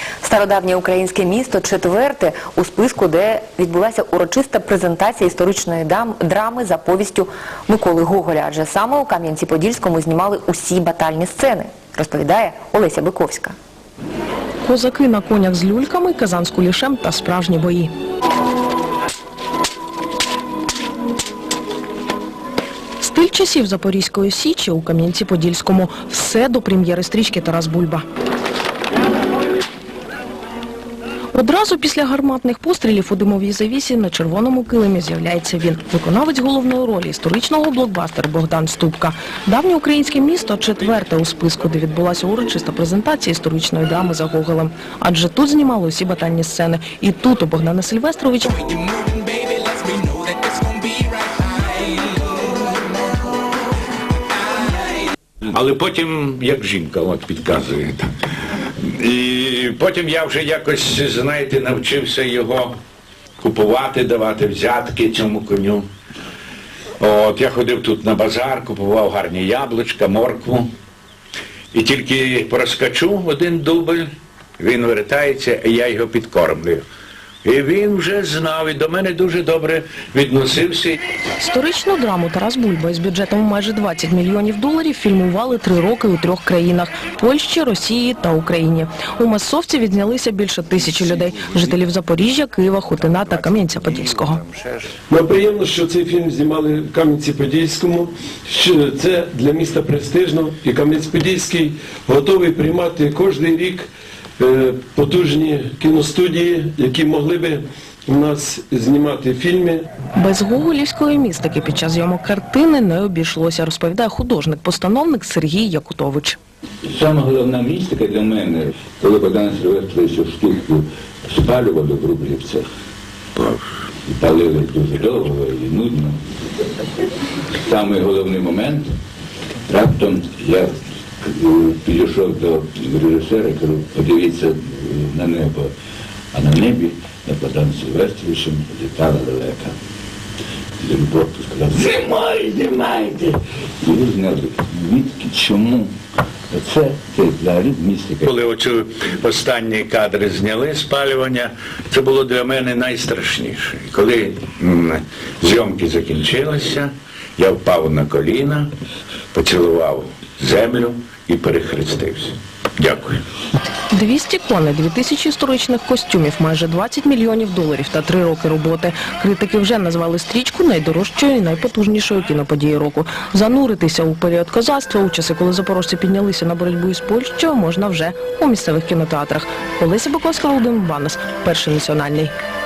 Стародавнє українське місто четверте у списку, де відбулася урочиста презентація історичної драми за повістю Миколи Гоголя. Адже саме у Кам'янці-Подільському знімали усі батальні сцени, розповідає Олеся Биковська. Козаки на конях з люльками, казан з кулішем та справжні бої. Стиль часів Запорізької січі у Кам'янці-Подільському. Все до прем'єри стрічки Тарас Бульба. Одразу після гарматних пострілів у димовій завісі на червоному килимі з'являється він. Виконавець головної ролі історичного блокбастера Богдан Ступка. Давнє українське місто четверте у списку, де відбулася урочиста презентація історичної драми за Гоголем. Адже тут знімали усі батальні сцени. І тут у Богдана Сильвестровича Але потім, як жінка, от підказує. І потім я вже якось, знаєте, навчився його купувати, давати взятки цьому коню. От я ходив тут на базар, купував гарні яблучка, моркву. І тільки проскочу один дубль, він вертається, і я його підкормлюю. І він вже знав, і до мене дуже добре відносився. Історичну драму Тарас Бульба із бюджетом майже 20 мільйонів доларів фільмували три роки у трьох країнах – Польщі, Росії та Україні. У масовці відзнялися більше тисячі людей – жителів Запоріжжя, Києва, Хотина та Кам'янця-Подільського. Нам приємно, що цей фільм знімали в Кам'янці-Подільському. Що це для міста престижно, і Кам'янець-Подільський готовий приймати кожен рік потужні кіностудії, які могли би у нас знімати фільми. Без гоголівської містики під час зйомок картини не обійшлося, розповідає художник-постановник Сергій Якутович. Саме головна містика для мене, коли Богдан Сильвестрович у штуку спалювали в Рублівцях, і палили дуже довго і нудно. Самий головний момент, раптом я е, підійшов до режисера кажу, подивіться на небо, а на небі над Богданом Сильвестровичем літала лелека. З аеропорту сказав, знімай, знімайте. І ви зняли, відки, чому? Це, взагалі містика. Коли оцю останні кадри зняли спалювання, це було для мене найстрашніше. Коли зйомки закінчилися, я впав на коліна, поцілував землю і перехрестився. Дякую. 200 коней, 2000 історичних костюмів, майже 20 мільйонів доларів та три роки роботи. Критики вже назвали стрічку найдорожчою і найпотужнішою кіноподією року. Зануритися у період козацтва, у часи, коли запорожці піднялися на боротьбу із Польщею, можна вже у місцевих кінотеатрах. Олеся Баковська, Володимир Банас, перший національний.